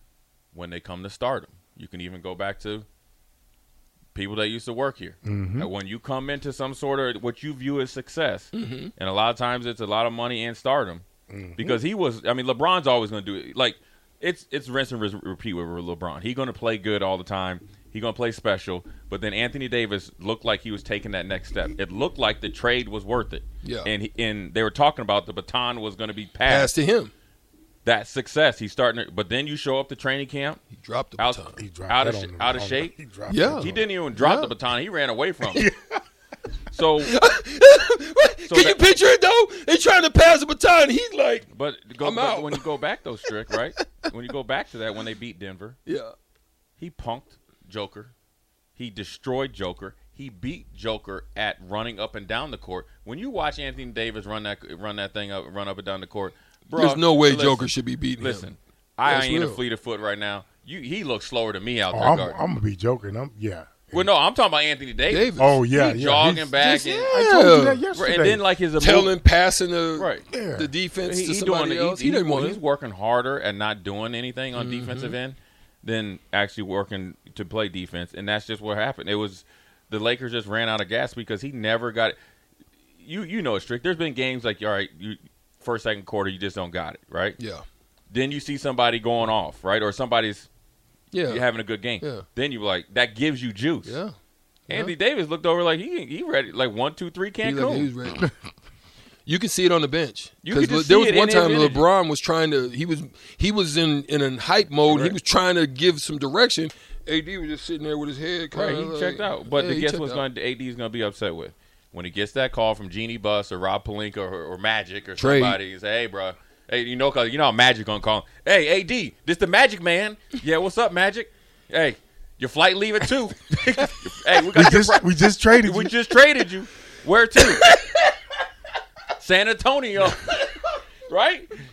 when they come to stardom. You can even go back to people that used to work here. Mm-hmm. That When you come into some sort of what you view as success, and a lot of times it's a lot of money and stardom, Mm-hmm. because he was. I mean, LeBron's always going to do it. Like it's it's rinse and re- repeat with LeBron. He's going to play good all the time. He's going to play special. But then Anthony Davis looked like he was taking that next step. It looked like the trade was worth it. Yeah. and he, and they were talking about the baton was going to be Pass passed to him. that success. He's starting, to, but then you show up to training camp. He dropped the Out- baton. He dropped Out of that sh- on him. out of On- shape? He dropped Oh. Yeah. that on He him. didn't even drop the baton. He ran away from it. so, so Can that- you picture it, though? They trying to pass the baton. He's like, but go I'm but out. when you go back though, Strick, right? when you go back to that, when they beat Denver, Yeah. he punked Joker. He destroyed Joker. He beat Joker at running up and down the court. When you watch Anthony Davis run that run that thing up, run up and down the court, bro, There's no way listen, Joker should be beating Listen, him. I That's ain't a real. fleet of foot right now. You, he looks slower than me out Oh, there. I'm, guarding. I'm gonna be joking. I'm yeah. well, no, I'm talking about Anthony Davis. Davis. Oh yeah, He yeah. jogging He's- back, and, I told you that Yeah. yesterday. and then like his Telling, passing the Right. Yeah. the defense he, to he somebody doing, else. He, He, didn't he's- want he's it. Mm-hmm. working harder at not doing anything on defensive end than actually working to play defense, and that's just what happened. It was the Lakers just ran out of gas because he never got it. You you know it's trick. There's been games like all right, you first second quarter you just don't got it right. Yeah. Then you see somebody going off right, or somebody's Yeah. having a good game. Yeah. Then you like that gives you juice. yeah. Anthony Davis looked over like he he ready like one two three He can't looked- go. he was ready. You can see it on the bench. You 'Cause could just there see was it in one his time energy. LeBron was trying to he was he was in in a hype mode. He Right. was trying to give some direction. AD was just sitting there with his head. Right, Kinda he like- checked out. But uh, Yeah, the he guess checked what's out. going to AD is going to be upset with when he gets that call from Genie Bus or Rob Palinka or, or Magic or Trade. somebody. He say, "Hey, bro, hey, you know, 'cause you know how Magic gonna call him. Hey, AD, this the Magic man. Yeah, what's up, Magic? Hey, your flight leave at two. hey, we we got your just pri- we just traded. we you. just traded you. Where to? San Antonio, right?